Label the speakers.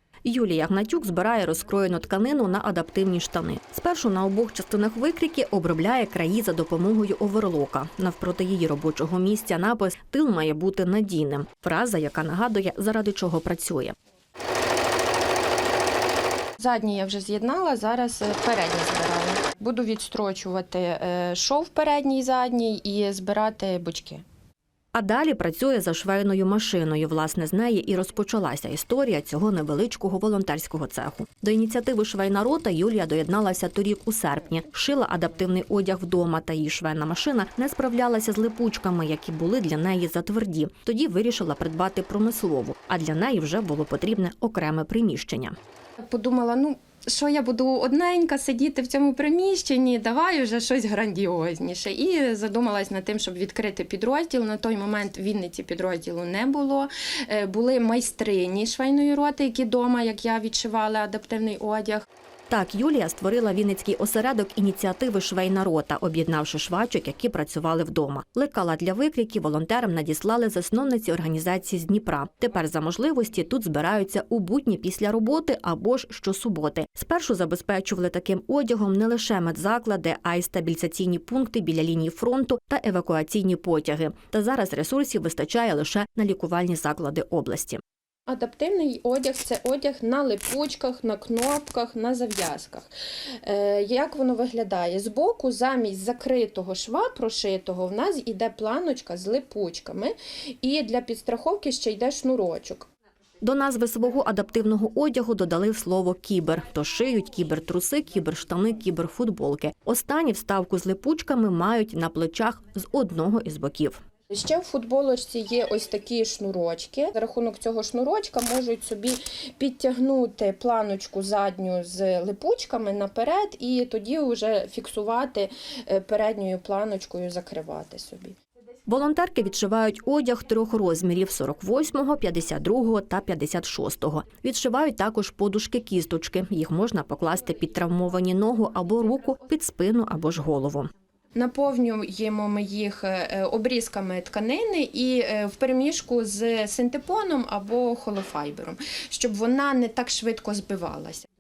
Speaker 1: Юлія Гнатюк збирає розкроєну тканину на адаптивні штани. Спершу на обох частинах викрійки обробляє краї за допомогою оверлока. Навпроти її робочого місця напис Тил має бути надійним. Фраза, яка нагадує, заради чого працює.
Speaker 2: Задній я вже з'єднала, зараз е, передній збираю. Буду відстрочувати е, шов передній, задній і збирати бочки.
Speaker 1: А далі працює за швейною машиною. Власне, з неї і розпочалася історія цього невеличкого волонтерського цеху. До ініціативи швейна рота Юлія доєдналася торік у серпні. Шила адаптивний одяг вдома, та її швейна машина не справлялася з липучками, які були для неї затверді. Тоді вирішила придбати промислову, а для неї вже було потрібне окреме приміщення.
Speaker 2: Подумала, ну що я буду одненька сидіти в цьому приміщенні, давай вже щось грандіозніше. І задумалась над тим, щоб відкрити підрозділ. На той момент в Вінниці підрозділу не було. Е, Були майстрині швейної роти, які вдома, як я відшивала адаптивний одяг.
Speaker 1: Так, Юлія створила Вінницький осередок ініціативи Швейна рота, об'єднавши швачок, які працювали вдома. Лекала для викрійки волонтерам надіслали засновниці організації з Дніпра. Тепер за можливості тут збираються у будні після роботи або ж щосуботи. Спершу забезпечували таким одягом не лише медзаклади, а й стабілізаційні пункти біля лінії фронту та евакуаційні потяги. Та зараз ресурсів вистачає лише на лікувальні заклади області.
Speaker 2: Адаптивний одяг це одяг на липучках, на кнопках, на зав'язках. Е, як воно виглядає? Збоку, замість закритого шва прошитого, в нас йде планочка з липучками, і для підстраховки ще йде шнурочок.
Speaker 1: До назви свого адаптивного одягу додали слово кібер. То шиють кібертруси, кіберштани, кіберфутболки. Останні вставку з липучками мають на плечах з одного із боків.
Speaker 2: Ще в футболочці є ось такі шнурочки. За рахунок цього шнурочка можуть собі підтягнути планочку задню з липучками наперед, і тоді вже фіксувати е, передньою планочкою, закривати собі.
Speaker 1: Волонтерки відшивають одяг трьох розмірів – 48, 52 та 56. Відшивають також подушки-кісточки. Їх можна покласти під травмовані ногу або руку, під спину або ж голову.
Speaker 2: Наповнюємо ми їх е, обрізками тканини і е, в переміжку з синтепоном або холофайбером, щоб вона не так швидко збивалася.